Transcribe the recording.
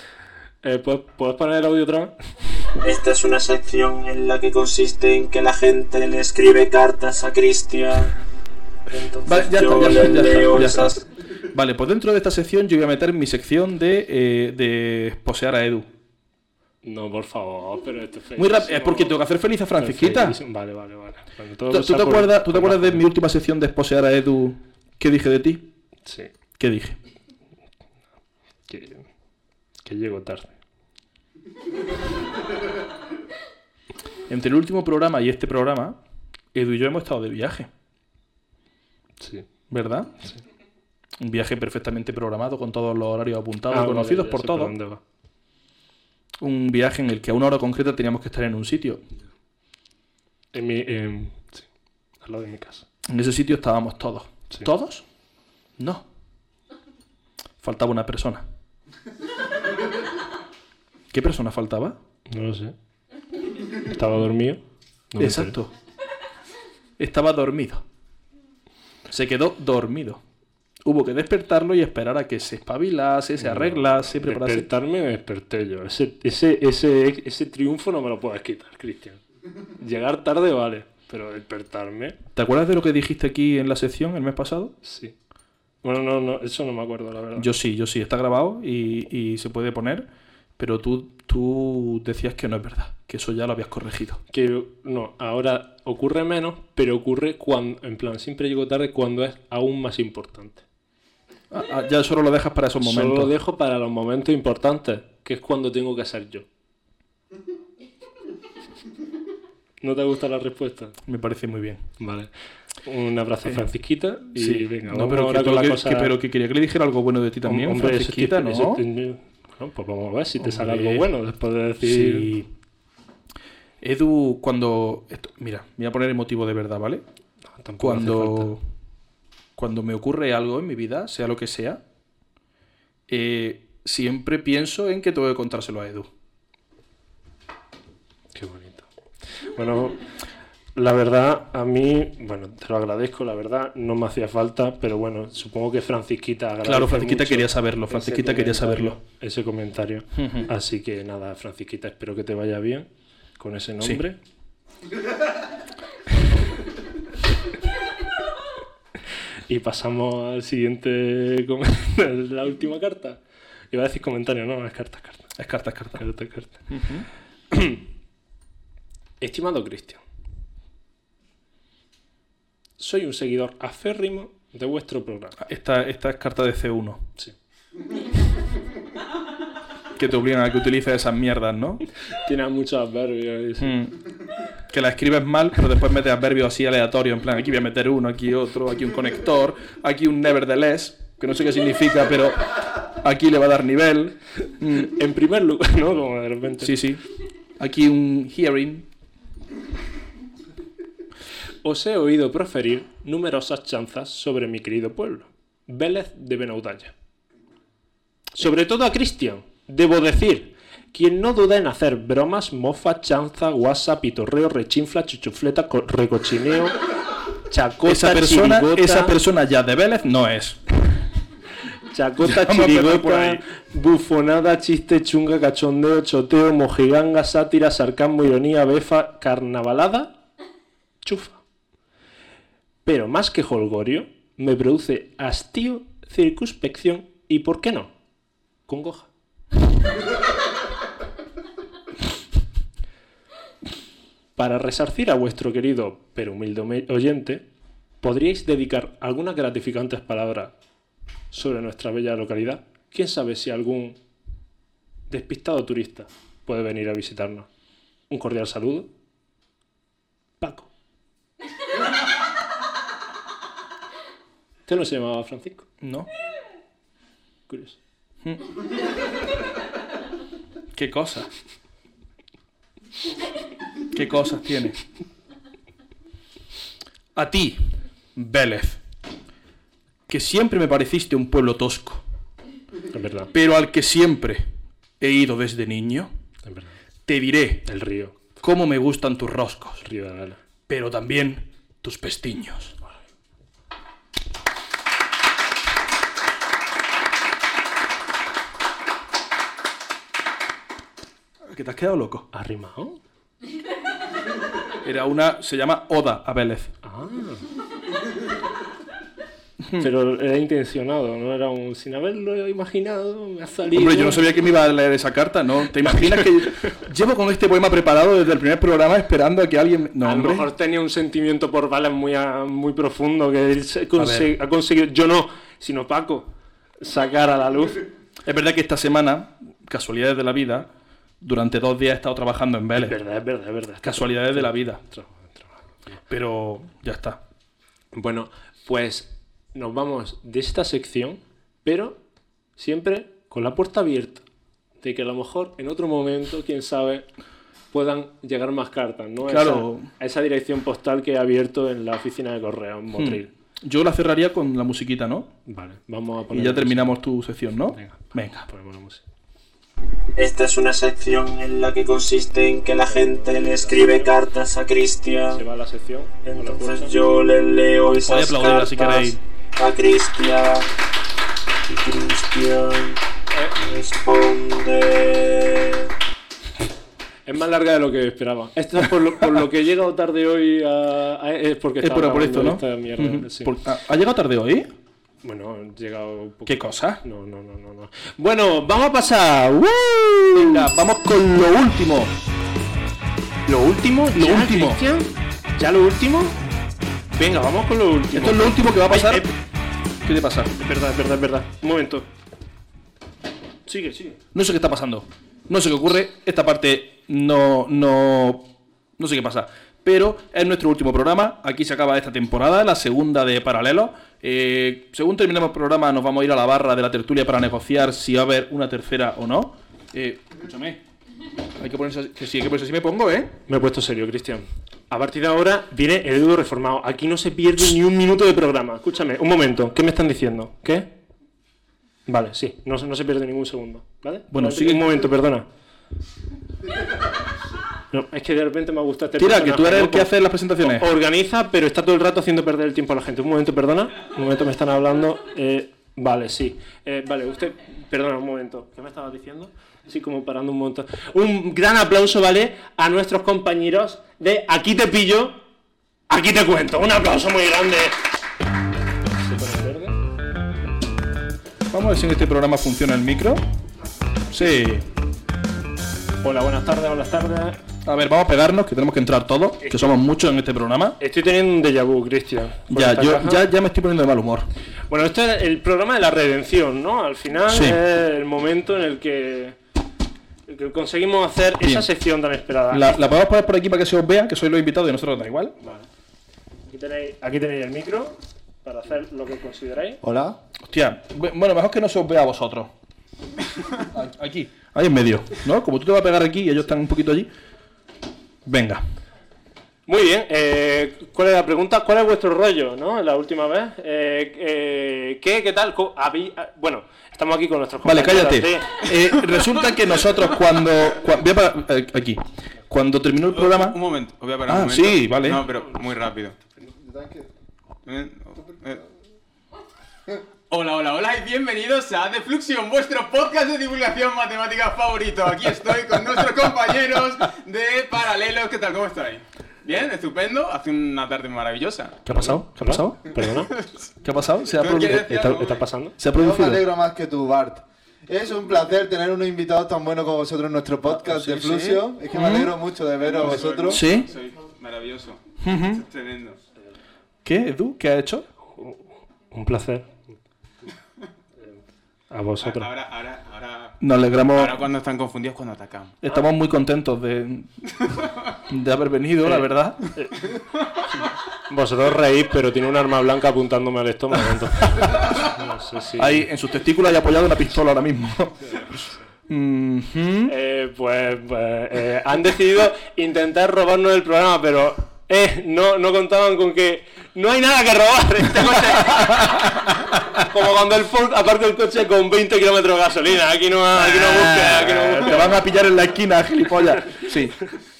Eh, ¿puedes, puedes poner el audio otra vez? Esta es una sección en la que consiste en que la gente le escribe cartas a Cristian. Entonces Vale, ya está, yo ya está, le ya está, leo ya está. esas Vale, pues dentro de esta sección yo voy a meter mi sección de, eh, de posear a Edu. No, por favor, pero esto es Muy rápido, feísimo. es porque tengo que hacer feliz a Francisquita. Perfectísimo. Vale, vale, vale. Cuando todo ¿Tú, tú sea te por- acuerdas, ¿Tú te por acuerdas de bajo. mi última sección de esposear a Edu? ¿Qué dije de ti? Sí, ¿Qué dije? que, que llego tarde. Entre el último programa y este programa, Edu y yo hemos estado de viaje, Sí. ¿verdad? Un viaje perfectamente programado, con todos los horarios apuntados, Ah, y conocidos vale, ya por sé por todos. dónde va. Un viaje en el que a una hora concreta teníamos que estar en un sitio. En mi. en- sí, al lado de mi casa. En ese sitio estábamos todos. Sí. ¿Todos? No. Faltaba una persona. ¿Qué persona faltaba? No lo sé. Estaba dormido. No me Exacto. Estaba dormido. Se quedó dormido. Hubo que despertarlo y esperar a que se espabilase, se arreglase, enteré. preparase. Despertarme me desperté yo. Ese, ese, ese, ese triunfo no me lo puedes quitar, Cristian. Llegar tarde vale, pero despertarme, ¿Te acuerdas de lo que dijiste aquí en la sección el mes pasado? sí. Bueno, no, no, eso no me acuerdo, la verdad. Yo sí, yo sí, está grabado y, y se puede poner, pero tú, tú decías que no es verdad, que eso ya lo habías corregido. que no, ahora ocurre menos, pero ocurre cuando, en plan, siempre llego tarde cuando es aún más importante. Ah, ah, ya solo lo dejas para esos momentos. Solo lo dejo para los momentos importantes, que es cuando tengo que ser yo. ¿No te gusta la respuesta? Me parece muy bien. Vale. Un abrazo, Francisquita. Y venga, Eh, no, vamos pero, ahora que, con la que- cosa. que- pero que quería que le dijera algo bueno de ti también, Hombre, eso estoy- Francisquita, eso ¿no? estoy- este Bueno, pues vamos a ver si te sale Hombre. algo bueno después de decir. Sí. Edu, cuando. esto- mira, me voy a poner emotivo de verdad, ¿vale? No, tampoco hace falta. Cuando. Cuando me ocurre algo en mi vida, sea lo que sea, eh, siempre pienso en que tengo que contárselo a Edu. Qué bonito. Bueno, la verdad, a mí, bueno, te lo agradezco, la verdad, no me hacía falta, pero bueno, supongo que Francisquita agradece Claro, Francisquita mucho quería saberlo, ese Francisquita quería comentario, saberlo. Ese comentario. Ujú. Así que nada, Francisquita, espero que te vaya bien con ese Sí. nombre. y pasamos al siguiente, com- la última carta. Iba a decir comentario, no, es carta, carta. Es carta, es carta. Carta, carta. Estimado Cristian, soy un seguidor aférrimo de vuestro programa. Esta, esta es carta de C1, Sí. que te obligan a que utilices esas mierdas, ¿no? Tiene muchos adverbios. y- Mm. Que la escribes mal, pero después metes adverbios así aleatorios. En plan, aquí voy a meter uno, aquí otro, aquí un conector, aquí un nevertheless, que no sé qué significa, pero aquí le va a dar nivel. Mm, En primer lugar, ¿no? Como de repente. Sí, sí. Aquí un hearing. Os he oído proferir numerosas chanzas sobre mi querido pueblo, Vélez de Benaudalla. Sobre todo a Cristian, debo decir, quien no duda en hacer bromas, mofa, chanza, guasa, pitorreo, rechinfla, chuchufleta, co- recochineo, chacota, Esa persona, chirigota, esa persona ya de Vélez no es. chacota, Vamos a empezar por chirigota, ahí. bufonada, chiste, chunga, cachondeo, choteo, mojiganga, sátira, sarcasmo, ironía, befa, carnavalada, chufa. Pero más que holgorio, me produce hastío, circunspección y, ¿por qué no? Congoja. Para resarcir a vuestro querido pero humilde ome- oyente, ¿podríais dedicar algunas gratificantes palabras sobre nuestra bella localidad? ¿Quién sabe si algún despistado turista puede venir a visitarnos? Un cordial saludo. Paco. ¿Usted Este no se llamaba Francisco? ¿No? Curioso. ¿Qué cosas? ¿Qué cosas tiene? A ti, Vélez, que siempre me pareciste un pueblo tosco, Es verdad, pero al que siempre he ido desde niño, es verdad. te diré El río, cómo me gustan tus roscos, el río de la Gala. pero también tus pestiños. ¿Que te has quedado loco? ¿Arrimao? Era una, se llama Oda a Vélez. Ah. Pero era intencionado, no era un sin haberlo imaginado, me ha salido. Hombre, yo no sabía que me iba a leer esa carta, ¿no? ¿Te imaginas que yo- llevo con este poema preparado desde el primer programa esperando a que alguien... No, A lo hombre. mejor tenía un sentimiento por Balas muy, a- muy profundo que él se conse- ver. ha conseguido, yo no, sino Paco, sacar a la luz. Es verdad que esta semana, casualidades de la vida, durante dos días he estado trabajando en Es Vélez. verdad, es verdad, es verdad. Está Casualidades de la vida. trabajo, trabajo. Pero ya está. Bueno, pues nos vamos de esta sección, pero siempre con la puerta abierta de que a lo mejor en otro momento, quién sabe, puedan llegar más cartas, ¿no? A Claro. esa- A, esa, dirección postal que he abierto en la oficina de correo en Hmm. Motril. Yo la cerraría con la musiquita, ¿no? Vale, vamos a Y poner. ya terminamos tu sección, ¿no? Venga. Venga. Ponemos la música. Esta es una sección en la que consiste en que la gente le escribe cartas a Se Cristian. va a la sección. con la puerta. Entonces yo le leo Podéis esas aplaudirla si cartas queréis. a Cristian. Y Cristian responde. Es más larga de lo que esperaba. Esto es por lo, por lo que he llegado tarde hoy a, a- es porque Es por, estaba por esto, ¿no? grabando esta mierda, Ujú. sí. Por- ah, ¿Ha llegado tarde hoy? Bueno, he llegado un poco- ¿Qué cosa? No, no, no, no, no. Bueno, vamos a pasar. ¡Uh! Venga, vamos con lo último. Lo último, lo ¿Ya, último. Cristian? ¿Ya lo último? Venga, vamos con lo último. Esto es lo último que va a pasar. Ay, eh. ¿Qué te pasa? Es verdad, es verdad, es verdad. Un momento. Sigue, sigue. No sé qué está pasando. No sé qué ocurre. Esta parte no. no. No sé qué pasa. Pero es nuestro último programa. Aquí se acaba esta temporada, la segunda de Paralelo. Eh, según terminemos el programa, nos vamos a ir a la barra de la tertulia para negociar si va a haber una tercera o no. Eh, escúchame. Hay que ponerse así. Que sí, hay que ponerse así. Me pongo, ¿eh? Me he puesto serio, Cristian. A partir de ahora viene el Edu reformado. Aquí no se pierde ni un minuto de programa. Escúchame, un momento. ¿Qué me están diciendo? ¿Qué? Vale, sí, no, se- no se pierde ningún segundo. ¿Vale? Bueno, Vale, sigue. Un momento, perdona. No, es que de repente me ha gustado este Tira, que tú personaje, eres el ¿no? que hace las presentaciones. organiza, pero está todo el rato haciendo perder el tiempo a la gente. Un momento, perdona. Un momento, me están hablando. Eh, vale, sí. Eh, vale, usted, perdona, un momento. ¿Qué me estabas diciendo? Sí, como parando un montón. Un gran aplauso, ¿vale? A nuestros compañeros de Aquí te pillo, aquí te cuento. Un aplauso muy grande. Vamos a ver si en este programa funciona el micro. Sí. Hola, buenas tardes, buenas tardes. A ver, vamos a pegarnos, que tenemos que entrar todos, que somos muchos en este programa. Estoy teniendo un déjà vu, Cristian. con Ya, esta yo caja. ya, ya me estoy poniendo de mal humor. Bueno, este es el programa de la redención, ¿no? Al final Sí. es el momento en el que, el que conseguimos hacer Bien. esa sección tan esperada. La, la podemos poner por aquí para que se os vea, que sois los invitados y nosotros da igual. Vale. Aquí, tenéis, aquí tenéis el micro para hacer lo que consideráis. Hola. Hostia, bu- bueno, mejor que no se os vea a vosotros. A- Aquí. Ahí en medio, ¿no? Como tú te vas a pegar aquí y ellos están un poquito allí. Venga. Muy bien, eh, ¿cuál es la pregunta? ¿Cuál es vuestro rollo, no? La última vez. Eh, eh, ¿Qué, qué tal? Co- habí- ah, Bueno, estamos aquí con nuestros Vale, compañeros cállate. de- Eh, resulta que nosotros cuando... cua- voy a pa- eh, aquí. Cuando terminó el programa... Un momento, os voy a parar Ah, un momento. sí, vale. No, pero muy rápido. Eh, eh. Hola, hola, hola y bienvenidos a Defluxion, vuestro podcast de divulgación matemática favorito. Aquí estoy con nuestros compañeros de Paralelos. ¿Qué tal? ¿Cómo estáis? Bien, estupendo. Hace una tarde maravillosa. ¿Qué ha pasado? ¿Qué ha pasado? Perdona, ¿Qué ha pasado? Se ha, ¿Tú produ- quieres decir ¿está, algo? está pasando? se ha Yo me producido... alegro más que tú, Bart. Es un placer tener unos invitados tan buenos como vosotros en nuestro podcast Ah, Sí, de sí. Flusio. Es que me alegro mucho de veros a vosotros. ¿Sí? Soy maravilloso. Es tremendo. ¿Qué, Edu? ¿Qué ha hecho? Un placer. A vosotros. Ahora, ahora, ahora. Nos alegramos. Ahora cuando están confundidos cuando atacan. Estamos muy contentos de, de haber venido, la verdad. Vosotros reís, pero tiene un arma blanca apuntándome al estómago. entonces- no sé si- Ahí, en sus testículos hay apoyado una pistola ahora mismo. Mhm. Eh, pues pues, eh, han decidido intentar robarnos el programa, pero eh, no, no contaban con que no hay nada que robar. Este coche- Como cuando el Ford aparca el coche con 20 kilómetros de gasolina. Aquí no, aquí no busca, aquí no Te busca. Ah, van a pillar en la esquina, gilipollas. Sí.